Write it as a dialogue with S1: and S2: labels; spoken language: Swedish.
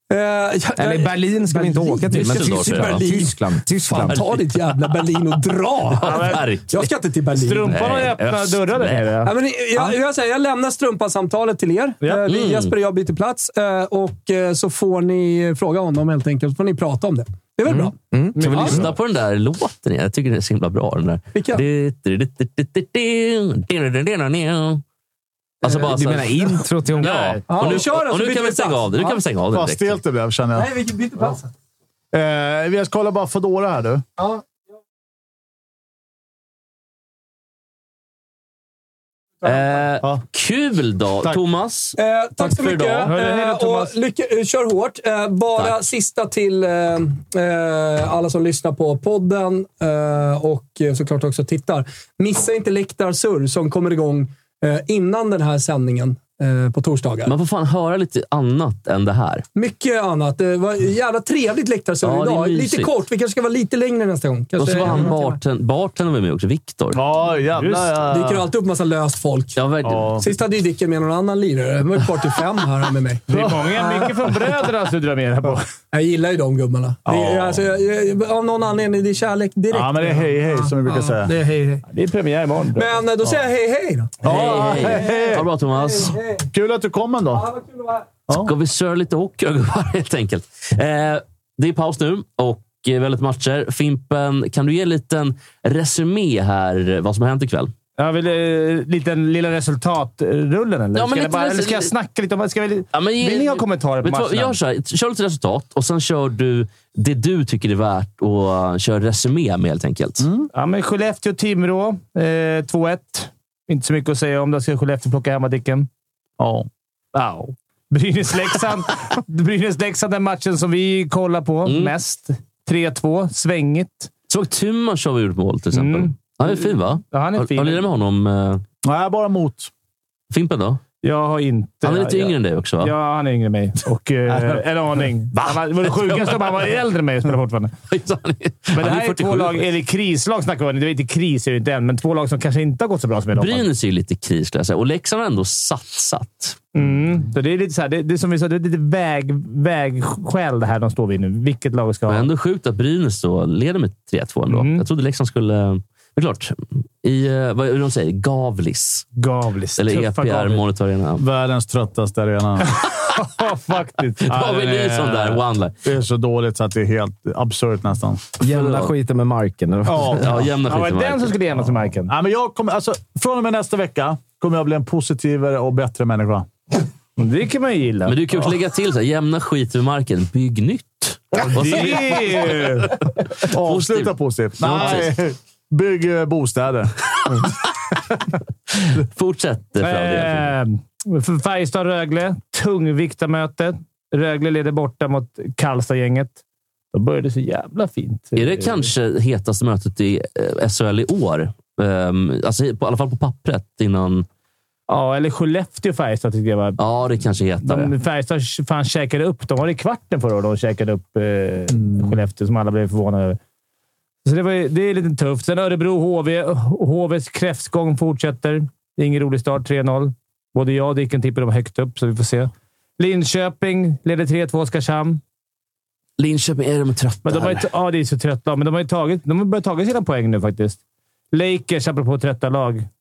S1: Eh, jag-
S2: Eller
S1: jag-
S2: Berlin ska vi inte åka till. Men
S3: Düsseldorf,
S2: Tyskland.
S3: ja.
S2: Tyskland. Tyskland.
S1: Fan, ta ditt jävla Berlin och dra!
S3: Ja, verkligen.
S1: jag ska inte till Berlin.
S4: Strumpan har ju
S3: Nej,
S4: öppna
S3: öst,
S4: dörrar där
S3: nej.
S4: nere.
S1: Ja, men jag, jag, säger, jag lämnar strumpansamtalet till er.
S4: Ja.
S1: Eh, Det är
S3: Mm.
S1: Jesper och jag byter plats eh, och eh, så får ni fråga honom helt enkelt. Så får ni prata om det. Det är väl bra?
S3: Ska vi lyssna på den där låten igen? Jag tycker den är så himla bra. Den där.
S1: Vilken?
S3: Alltså
S1: Eh,
S3: bara
S2: Du
S3: så här-
S2: menar intro till
S3: Ja.
S2: Ungarn?
S1: Ja,
S3: Och nu,
S1: vi kör den,
S3: och
S1: så
S3: nu
S1: byter
S3: kan
S1: vi
S3: vi stänga
S1: plats.
S3: av det. Nu
S1: Ja.
S3: kan vi stänga av det
S5: Vad
S3: direkt.
S5: stelt det blev, känner jag.
S1: vi byter plats.
S5: Eh, vi ska kolla bara Foodora här du.
S3: Eh,
S5: Ja.
S3: kul då,
S5: Tack.
S3: Thomas.
S1: Eh, tack,
S3: Tack
S1: så
S3: för
S1: mycket.
S3: idag.
S4: Hej då, hej då,
S1: Eh, och
S4: Thomas.
S1: lycka, eh, kör hårt. Eh, bara
S3: Tack.
S1: sista till eh, eh, alla som lyssnar på podden eh, och eh, såklart också tittar. Missa inte Läktarsurr som kommer igång eh, innan den här sändningen eh, på torsdagar.
S3: Man får fan höra lite annat än det här.
S1: Mycket annat. Det var jävla trevligt Läktarsurr
S3: Ja, det är
S1: idag. Lite
S3: mysigt.
S1: kort. Vi kanske ska vara lite längre nästa gång.
S3: Och
S1: Kanske
S3: så var
S1: en
S3: han
S1: timme.
S3: barten, bartendern med mig också, Viktor. Ja.
S5: Ja, jävlar.
S1: Det
S5: ja.
S1: dyker alltid upp massa löst folk.
S3: verkligen.
S5: Ja.
S1: Sist hade ju Dicken med någon annan lirare. Det var ju kvar till fem här med mig.
S4: Det är många, mycket från bröderna som du drar med dig på.
S1: Jag gillar ju de gubbarna. Det,
S5: Ja.
S1: alltså, jag, jag, av någon anledning, det är kärlek direkt.
S5: Ja, men det är hej hej som vi brukar säga.
S1: Det är hej, hej.
S4: Det är premiär imorgon.
S1: Men eh, då säger jag hej, hej då.
S5: Ja,
S3: Hej, hej. Ha det bra, Thomas.
S5: Kul att du kom ändå.
S3: Ska vi köra lite hockey, gubbar, helt enkelt? Eh, det är paus nu och eh, väldigt matcher. Fimpen, kan du ge en liten resumé här, eh, vad som har hänt ikväll?
S4: Jag vill eh, liten lilla resultatrullen, eller?
S3: Ja, men
S4: ska,
S3: lite
S4: jag bara,
S3: res-
S4: eller ska jag snacka lite om... Ska vi,
S3: Ja, men ge-
S4: vill ni ha kommentarer på
S3: Vet du vad,
S4: matchen?
S3: Gör så här, kör lite resultat och sen kör du det du tycker är värt och eh, kör resumé med helt enkelt.
S4: Ja, men Skellefteå-Timrå. Eh, 2-1. Inte så mycket att säga om. Där ska Skellefteå plocka hemma Dicken.
S5: Ja.
S4: Wow. Brynäs-Leksand. Brynäs-Leksand, den matchen som vi kollar på
S3: Mm.
S4: mest. 3-2. Svängigt.
S3: Såg Tuman som gjort mål till exempel.
S4: Mm.
S3: Han är fin va?
S4: Ja, han är
S3: Har-
S4: fin.
S3: Har du lirat med honom, eh,
S5: Nej, bara mot.
S3: Fimpen då?
S4: Jag har inte...
S3: Han är lite
S4: jag,
S3: yngre än dig också va?
S4: Ja, han är yngre än mig. Och, eh, en aning. Han var, det var det sjukaste om han var äldre än mig och spelade fortfarande. Men det här är två lag, eller krislag snackar vi om. Det är inte kris, är det inte än, men två lag som kanske inte har gått så bra som i Bryn...
S3: Brynäs är ju lite kris skulle jag säga. Och Leksand har ändå satsat.
S4: mm. Så det är lite så här, det, det är som vi sa, det är lite väg, vägskäl det här de står vid nu. Vilket lag ska
S3: Men
S4: ha?
S3: ändå sjukt att Brynäs då leder med 3-2 ändå.
S4: Mm.
S3: Jag trodde Leksand skulle... Men klart, i, eh, vad är det de säger? Gavlis.
S4: Gavlis.
S3: Eller E
S4: Tuffa
S3: EPR
S4: Gavlis.
S3: Monitor Arena.
S5: Världens tröttaste arena.
S4: Ja, faktiskt.
S5: Ja,
S3: David
S5: den är-
S3: Nilsson där, one-line.
S5: Det är så dåligt så att det är helt absurt nästan.
S2: Jämna skiten med marken. Eller? vad?
S3: Ja, jämna
S4: Ja, var
S3: skiten.
S4: det den
S3: Marcus.
S4: som skulle jämnas i marken?
S5: Nej, men jag kommer, alltså, från och med nästa vecka kommer jag bli en positivare och bättre människa.
S4: Det kan man ju gilla.
S3: Men du kan ju också lägga till så här, jämna skiten med marken, bygg nytt. Och
S4: Det
S3: sen,
S4: är ju...
S5: Avsluta positivt. Nej, bygg eh, bostäder.
S3: fortsätt för all del.
S4: Eh, för Färjestad-Rögle. Tungviktarmöte. Rögle leder borta mot Karlstad-gänget. Då började det så jävla fint.
S3: Är det kanske hetaste mötet i eh, SHL i år? Um, alltså, i på, I alla fall på pappret innan...
S4: Ja, eller Skellefteå-Färjestad tyckte jag var...
S3: Ja, det kanske är hetare.
S4: De Färjestad fan käkade upp. De var i kvarten förra året och käkade upp eh, Skellefteå, som alla blev förvånade över. Så det, var, ju- det är lite tufft. Sen Örebro-HV. HVs kräftgång fortsätter. Det är ingen rolig start. 3-0. Både jag och Dicken tippar dem högt upp, så vi får se. Linköping leder 3-2 Oskarshamn.
S3: Linköping, är de trötta?
S4: Men de har ju,
S3: eller?
S4: ja, det är så trött lag, men de har ju tagit, de har börjat tagit sina poäng nu faktiskt. Lakers, apropå trötta lag.